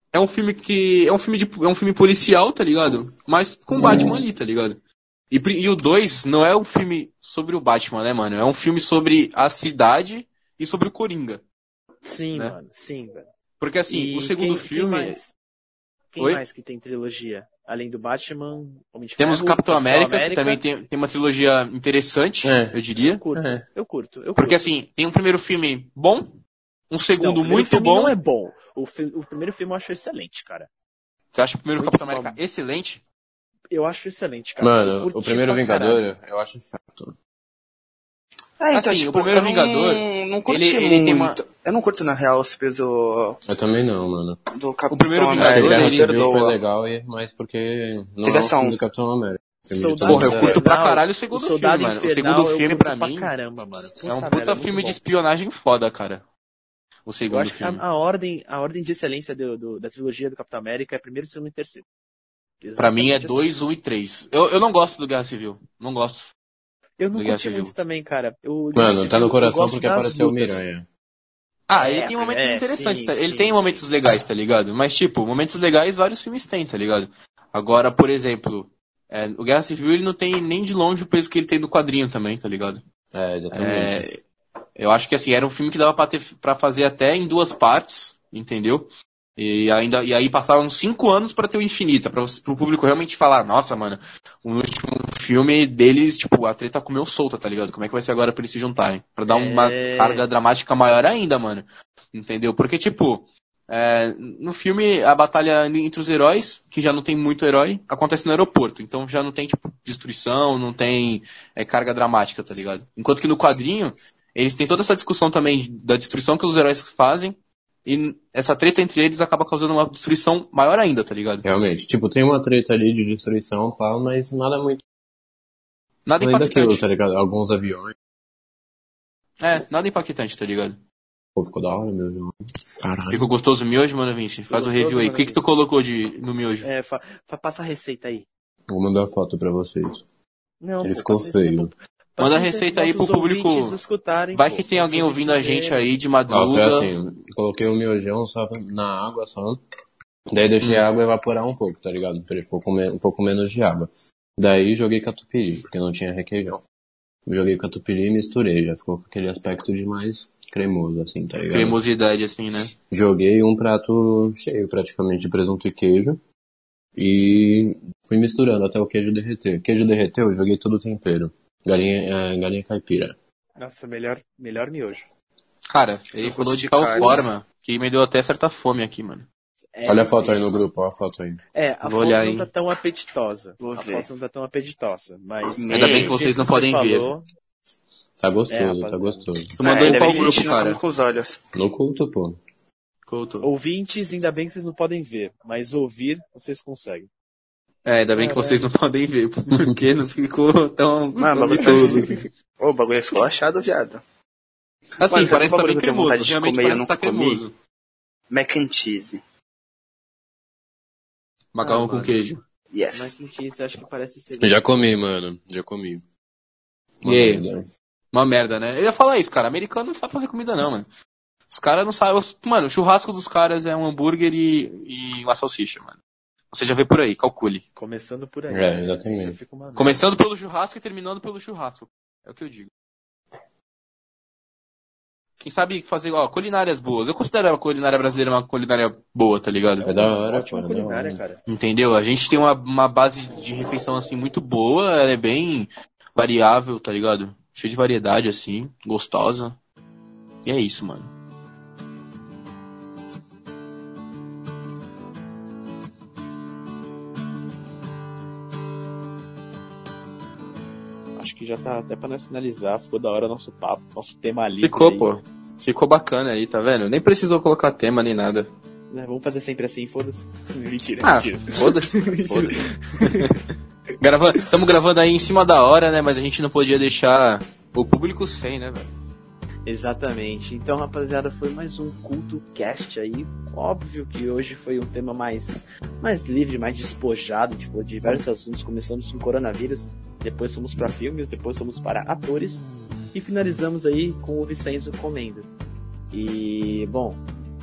é um filme que. É um filme, de, é um filme policial, tá ligado? Mas com Batman ali, tá ligado? E, pri- e o 2 não é um filme sobre o Batman, né, mano? É um filme sobre a cidade e sobre o Coringa. Sim, né? mano. Sim, velho. Porque assim, E o segundo quem- filme. Quem, mais, Quem Oi? mais que tem trilogia? Além do Batman, Homem de Temos o Ferro, Capitão América, que também tem, tem uma trilogia interessante, É. eu diria. Eu curto, É. eu curto, eu curto. Porque assim, tem um primeiro filme bom, um Não, o segundo primeiro muito filme bom. Não é bom. O, fi- o primeiro filme eu acho excelente, cara. Você acha o primeiro Muito Capitão bom. América excelente? Eu acho excelente, cara. Eu Mano, curti o primeiro pra Vingador, caralho. eu acho chato. É, Assim, o primeiro eu não- Vingador, não curti ele- ele tem muito. Eu não curto, na real, os peso Eu também não, mano. do Capitão primeiro Eu acho que Vingador, América. é Guerra ele- Civil foi perdoa. legal, e- mas porque não Teve é o ação. filme do Capitão América. Filme de Soldado todo Porra, eu mundo. curto pra Infernal, caralho o segundo filme, Soldado mano. O Infernal segundo eu filme, curto pra mim, caramba, mano. É um Puta puta merda, muito filme de bom. espionagem foda, cara. O Eu segundo acho que a, filme. a ordem, a ordem de excelência do- do- da trilogia do Capitão América é primeiro, segundo e terceiro. Pra mim Exatamente é assim. 2, 1 um e 3. Eu, eu não gosto do Guerra Civil. Não gosto. Eu não Guerra curti Civil. muito também, cara. Eu, Mano, tá no eu coração gosto porque das apareceu o lutas. Miranha. Ah, É, ele tem momentos é, interessantes, sim, tá? Ele sim, tem sim. momentos legais, tá ligado? Mas, tipo, momentos legais vários filmes têm, tá ligado? Agora, por exemplo, é, o Guerra Civil ele não tem nem de longe o peso que ele tem no quadrinho também, tá ligado? É, exatamente. É, eu acho que assim, era um filme que dava pra, ter, pra fazer até em duas partes, entendeu? E, ainda, e aí passaram cinco anos pra ter o Infinita, pra, você- pro público realmente falar, nossa, mano, o último filme deles, tipo, a treta comeu solta, tá ligado? Como é que vai ser agora pra eles se juntarem? Pra dar uma É. carga dramática maior ainda, mano. Entendeu? Porque, tipo, é, no filme, a batalha entre os heróis, que já não tem muito herói, acontece no aeroporto. Então já não tem, tipo, destruição, não tem é, carga dramática, tá ligado? Enquanto que no quadrinho, eles têm toda essa discussão também da destruição que os heróis fazem, e essa treta entre eles acaba causando uma destruição maior ainda, tá ligado? Realmente. Tipo, tem uma treta ali de destruição, pá, mas nada muito Nada além daquilo, impactante. tá ligado? Alguns aviões. É, nada impactante, tá ligado? Pô, ficou da hora, meu irmão. Caralho. Ficou gostoso o miojo, mano, Vinci? Faz o gostoso, review aí. O mano, que, que tu Vinci? colocou de, no miojo? É, fa, fa- passa a receita aí. Vou mandar a foto pra vocês. Não, Ele pô, ficou passa a receita feio. pro- passa Manda a receita receita pros aí pro nossos público. ouvintes escutarem, Vai pô, que tem pros alguém ouvintes ouvindo a gente saberem. aí de Ó, foi madruga. assim, coloquei o miojão só na água só. Daí deixei Hum. a água evaporar um pouco, tá ligado? Pra ele ficou com me- um pouco menos de água. Daí joguei catupiry, porque não tinha requeijão. Joguei catupiry e misturei, já ficou com aquele aspecto de mais cremoso, assim, tá ligado? cremosidade, assim, né? Joguei um prato cheio, praticamente, de presunto e queijo. E fui misturando até o queijo derreter. Queijo derreteu, eu joguei todo o tempero. Galinha, eh, galinha caipira. Nossa, melhor, melhor miojo. Cara, ele Eu falou curti de tal demais. forma que me deu até certa fome aqui, mano. É, Olha a foto aí no grupo, olha a foto aí. É, a Vou foto olhar, não hein. tá tão apetitosa. Vou a ver. foto não tá tão apetitosa, mas... Ainda pelo bem que jeito vocês não você podem ver. falou, Tá É, gostoso, tá rapaziada. gostoso. Tu mandou é, em ainda qual bem que a gente grupo, não cara? come com os olhos. No culto, pô. Couto. Ouvintes, ainda bem que vocês não podem ver, mas ouvir vocês conseguem. É, ainda bem que vocês não podem ver, porque não ficou tão Mano, o bagulho tá... tudo. Ô, o bagulho é esculachado, viado. Assim, Mano, sabe parece um que tá bagulho que eu bem tenho cremoso. vontade de Realmente comer e eu parece que não tá comi? cremoso. Mac and cheese. Macarrão Ah, com mano. queijo. Yes. Mac and cheese, acho que parece ser... Já comi, mano. Já comi. Uma E aí? merda. Uma merda, né? Eu ia falar isso, cara. Americano não sabe fazer comida, não, mano. Os caras não sabem. os- Mano, o churrasco dos caras é um hambúrguer e, e uma salsicha, mano. Você já vê por aí, calcule. Começando por aí. É, né? exatamente. Já fica uma merda. Começando pelo churrasco e terminando pelo churrasco. É o que eu digo. quem sabe fazer, ó, culinárias boas. Eu considero a culinária brasileira uma culinária boa, tá ligado? É da hora, Ótima pô, culinária, não. cara. Entendeu? A gente tem uma, uma base de refeição assim muito boa, ela é bem variável, tá ligado? Cheia de variedade assim, gostosa. E é isso, mano. Acho que já tá até pra nós finalizar. Ficou da hora o nosso papo, nosso tema ali. Ficou, pô. Ficou bacana aí, tá vendo? Nem precisou colocar tema nem nada. Vamos fazer sempre assim, foda-se. Mentira, Ah, mentira. foda-se. foda-se. Grava... Tamo gravando aí em cima da hora, né? Mas a gente não podia deixar o público sem, né, velho? Exatamente. Então, rapaziada, foi mais um culto cast aí. Óbvio que hoje foi um tema mais, mais livre, mais despojado, tipo, de diversos assuntos. Começamos com coronavírus, depois fomos para filmes, depois fomos para atores e finalizamos aí com o Vicenzo comendo. E bom,